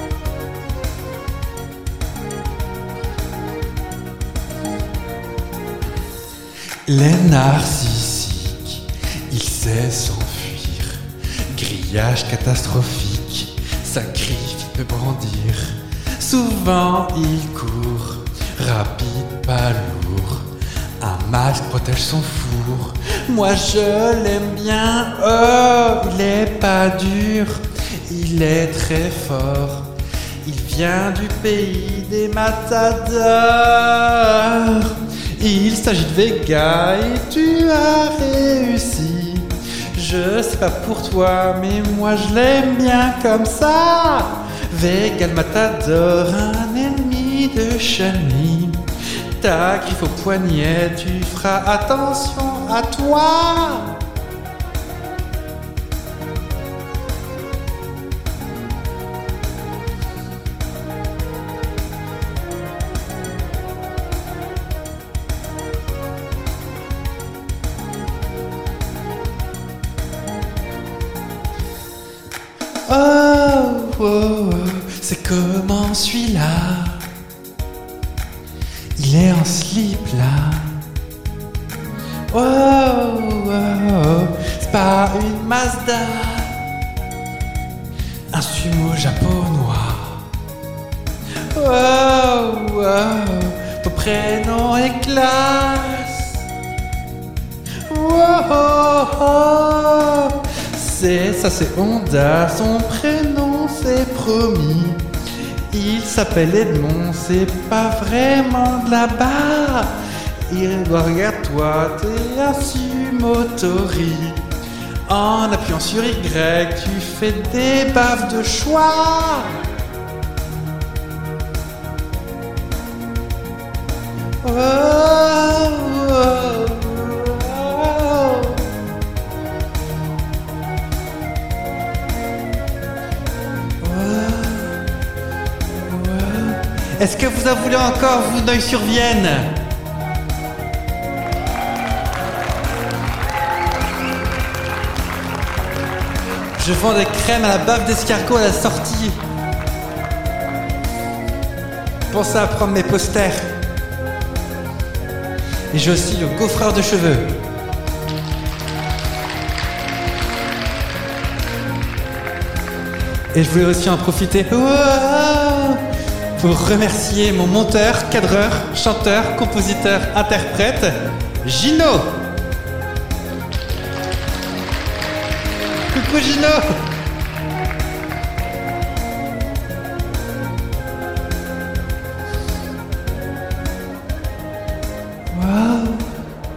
Les narcissiques, ils sait s'enfuir. Grillage catastrophique, sacrifice peut brandir. Souvent il court, rapide pas lourd. Un masque protège son four. Moi je l'aime bien, oh, il est pas dur, il est très fort. Il vient du pays des matadors. Il s'agit de Vega et tu as réussi. Je sais pas pour toi, mais moi je l'aime bien comme ça. Vega le matador, un ennemi de chenille. Ta griffe au poignet, tu feras attention à toi. Oh, oh, oh, c'est comment celui-là Il est en slip là. Oh, oh, oh, c'est pas une Mazda. sumo japonois. Wow, wow, oh, ton prénom est classe. Wow, c'est ça, c'est Honda, son prénom c'est promis. Il s'appelle Edmond, c'est pas vraiment de là-bas. Il doit regarder toi, t'es un sumotori. En appuyant sur Y, tu fais des baves de choix. Oh, oh, oh. Oh, oh. Est-ce que vous en voulez encore, vous d'œil sur Vienne Je vends des crèmes à la bave d'escargot à la sortie. Pensez à prendre mes posters. Et j'ai aussi le gaufreur de cheveux. Et je voulais aussi en profiter Ouah pour remercier mon monteur, cadreur, chanteur, compositeur, interprète, Gino. Coucou Gino